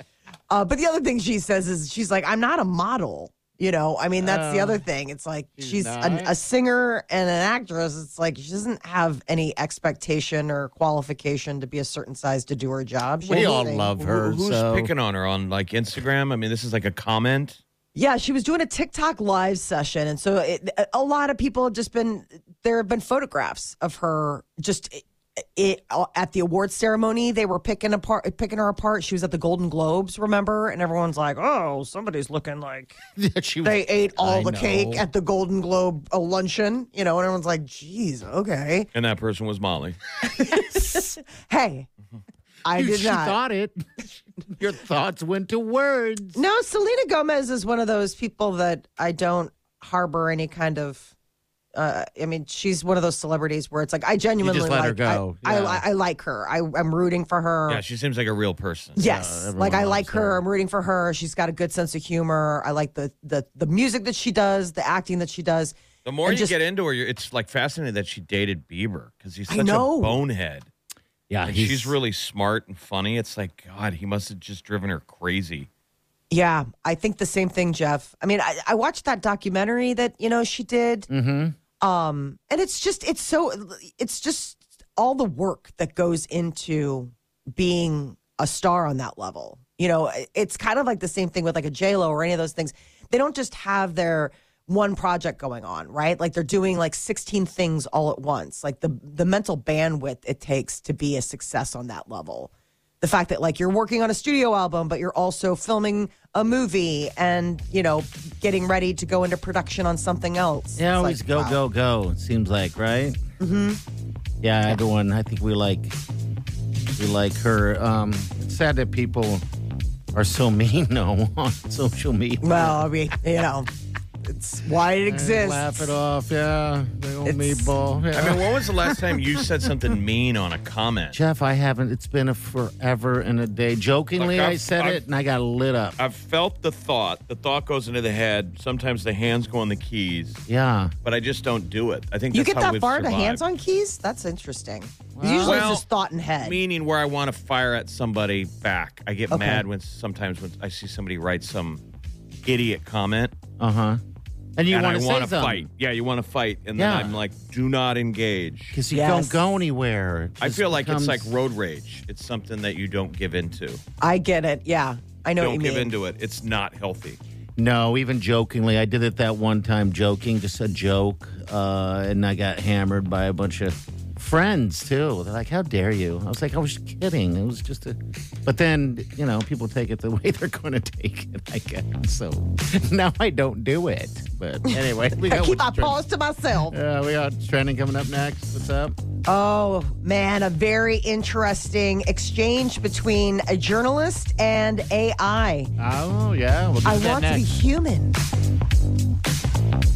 Uh, but the other thing she says is she's like, I'm not a model. You know, I mean, that's the Oh. other thing. It's like She's she's an, not? a singer and an actress. It's like she doesn't have any expectation or qualification to be a certain size to do her job. She We was all saying- love her. Who- who's so. picking on her on like Instagram? I mean, this is like a comment. Yeah, she was doing a TikTok live session, and so it, a- a lot of people have just been there. Have been photographs of her just i it, at the award ceremony. They were picking apart, picking her apart. She was at the Golden Globes, remember? And everyone's like, "Oh, somebody's looking like that she was- they ate all I the cake know. at the Golden Globe uh, luncheon." You know, and everyone's like, "Geez, okay, And that person was Molly. hey, I Mm-hmm. You- did she not." thought it. Your thoughts went to words. No, Selena Gomez is one of those people that I don't harbor any kind of. Uh, I mean, she's one of those celebrities where it's like I genuinely let like her go. I, Yeah. I, I like her. I, I'm rooting for her. Yeah, she seems like a real person. Yes, everyone like I loves like her. her. I'm rooting for her. She's got a good sense of humor. I like the the the music that she does, the acting that she does. The more And you just- get into her, you're, it's like fascinating that she dated Bieber because he's I such know. a bonehead. Yeah, And she's really smart and funny. It's like God, he must have just driven her crazy. Yeah, I think the same thing, Jeff. I mean, I, I watched that documentary that you know she did. Um, and it's just it's so it's just all the work that goes into being a star on that level. You know, it- it's kind of like the same thing with like a J Lo or any of those things. They don't just have their one project going on, right? Like they're doing like sixteen things all at once. Like the the mental bandwidth it takes to be a success on that level the fact that like you're working on a studio album but you're also filming a movie and you know getting ready to go into production on something else Yeah, It's always like, go, wow. go, go. It seems like, right? Mm-hmm. Yeah, everyone. I think we like we like her. Um, it's sad that people are so mean now on social media. well i mean you know it's why it They exists Laugh it off. Yeah, they old It's- meatball. Yeah. I mean, when was the last time you said something mean on a comment? Jeff, I haven't. It's been a forever and a day. Jokingly, Look, I I've- said I've- it, and I got lit up. I've felt the thought. The thought goes into the head. Sometimes the hands go on the keys, yeah. but I just don't do it. I think you that's get how that we've far to survived. hands on keys that's interesting usually Well, it's just thought and head Meaning where I want to fire at somebody back. I get mad when sometimes when I see somebody write some idiot comment Uh huh. And you and I want to want say to something fight. Yeah, you want to fight, and Yeah. then I'm like, do not engage. because you Yes. don't go anywhere. It I just feel like becomes- it's like road rage. It's something that you don't give into. i get it yeah i know what Don't you give mean into it. It's not healthy. No, even jokingly, I did it that one time, joking, just a joke, uh, and I got hammered by a bunch of friends too. They're like, "How dare you?" I was like, "I was just kidding. It was just a," but then you know, people take it the way they're going to take it. I guess so. Now I don't do it. But anyway, we I got keep my what's trend- paws to myself. Uh, we got trending coming up next. What's up? Oh, man, a very interesting exchange between a journalist and AI. Oh yeah, we'll get I to that want to be next. human.